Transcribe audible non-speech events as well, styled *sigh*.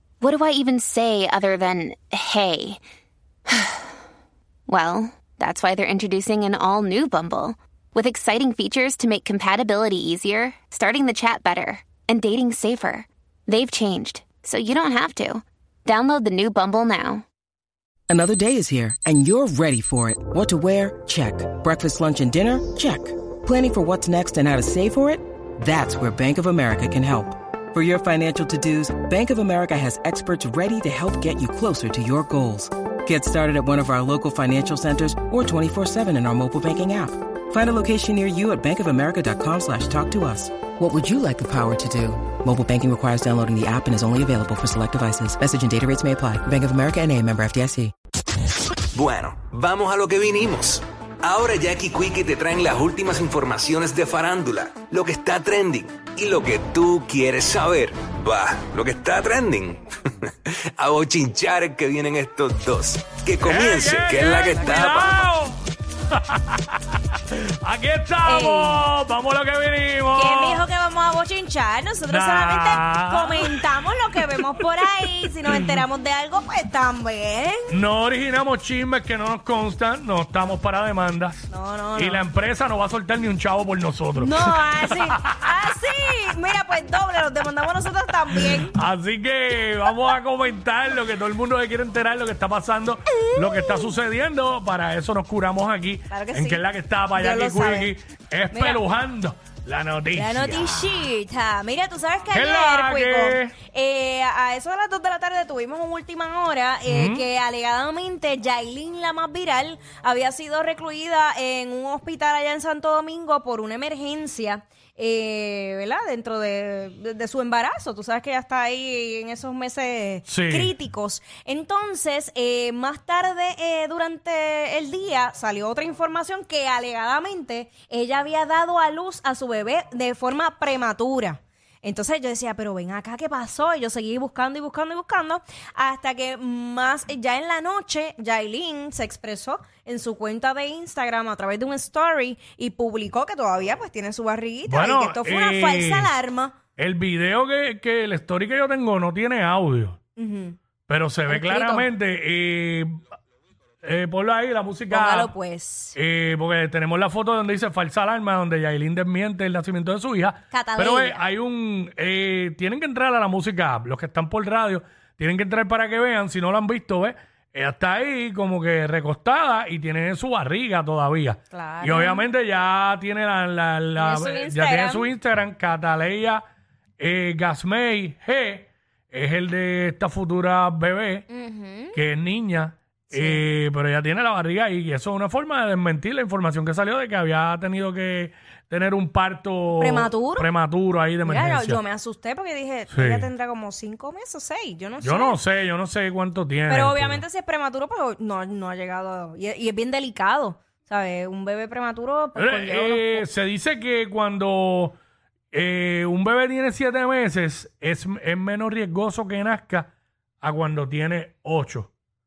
what do I even say other than hey? *sighs* well, that's why they're introducing an all new Bumble with exciting features to make compatibility easier, starting the chat better, and dating safer. They've changed, so you don't have to. Download the new Bumble now. Another day is here, and you're ready for it. What to wear? Check. Breakfast, lunch, and dinner? Check. Planning for what's next and how to save for it? That's where Bank of America can help. For your financial to-dos, Bank of America has experts ready to help get you closer to your goals. Get started at one of our local financial centers or 24-7 in our mobile banking app. Find a location near you at bankofamerica.com slash talk to us. What would you like the power to do? Mobile banking requires downloading the app and is only available for select devices. Message and data rates may apply. Bank of America and a member FDIC. Bueno, vamos a lo que vinimos. Ahora Jackie Quickie te traen las últimas informaciones de farándula, lo que está trending y lo que tú quieres saber. Va, lo que está trending. *laughs* a bochinchar que vienen estos dos. Que comience, ¡Ey, ey, que es la ey, que está. pa- cuidado! *laughs* Aquí estamos, vamos a lo que vinimos. ¿Quién dijo que vamos a bochinchar? Nosotros Nah. solamente comentamos lo que vemos por ahí. Si nos enteramos de algo, pues también. No originamos chismes que no nos constan, no estamos para demandas. No, no, Y no. la empresa no va a soltar ni un chavo por nosotros. No, así. Así. Mira, pues doble, los demandamos nosotros también. Así que vamos a comentar lo que todo el mundo se quiere enterar, lo que está pasando, lo que está sucediendo. Para eso nos curamos aquí. Claro que en sí. que es la que está para allá Dios lo aquí, espelujando la noticia. La noticita. Mira, tú sabes que ¿Qué la ayer, que? Cuico, eh, a eso de las 2 de la tarde tuvimos una última hora eh, que alegadamente Yailin, la más viral, había sido recluida en un hospital allá en Santo Domingo por una emergencia. eh, ¿Verdad? Dentro de, de- de su embarazo. Tú sabes que ya está ahí en esos meses Sí. críticos. Entonces, eh, más tarde eh, durante el día salió otra información que alegadamente ella había dado a luz a su bebé de forma prematura. Entonces yo decía, pero ven acá, ¿qué pasó? Y yo seguí buscando y buscando y buscando hasta que más, ya en la noche, Yailin se expresó en su cuenta de Instagram a través de un story y publicó que todavía pues tiene su barriguita y que esto fue una eh, falsa alarma. El video que, que el story que yo tengo no tiene audio, Ujú. pero se ve Escrito. claramente. Eh, eh, ponlo ahí, la música. Póngalo pues. Eh, porque tenemos la foto donde dice falsa alarma, donde Yailin desmiente el nacimiento de su hija. Catalina. Pero eh, hay un. eh, tienen que entrar a la música app. Los que están por radio tienen que entrar para que vean. Si no lo han visto, ¿ves? Ella está ahí como que recostada y tiene su barriga todavía. Clala. Y obviamente ya tiene la, la- la- Tiene su ya tiene Instagram. su Instagram, Cataleya eh, Gasmey G, es el de esta futura bebé, que es niña, eh, pero ya tiene la barriga ahí, y eso es una forma de desmentir la información que salió de que había tenido que tener un parto ¿Prematuro? prematuro ahí de Mira, emergencia. yo, yo me asusté porque dije, Sí. ella tendrá como cinco meses o seis, yo no sé. Yo no sé, yo no sé cuánto tiene. Pero obviamente si es prematuro, pues no, no ha llegado. Y, y es bien delicado, ¿sabes? Un bebé prematuro, pues, Pero, conlleva eh, unos- se dice que cuando eh, un bebé tiene siete meses es, es menos riesgoso que nazca a cuando tiene ocho.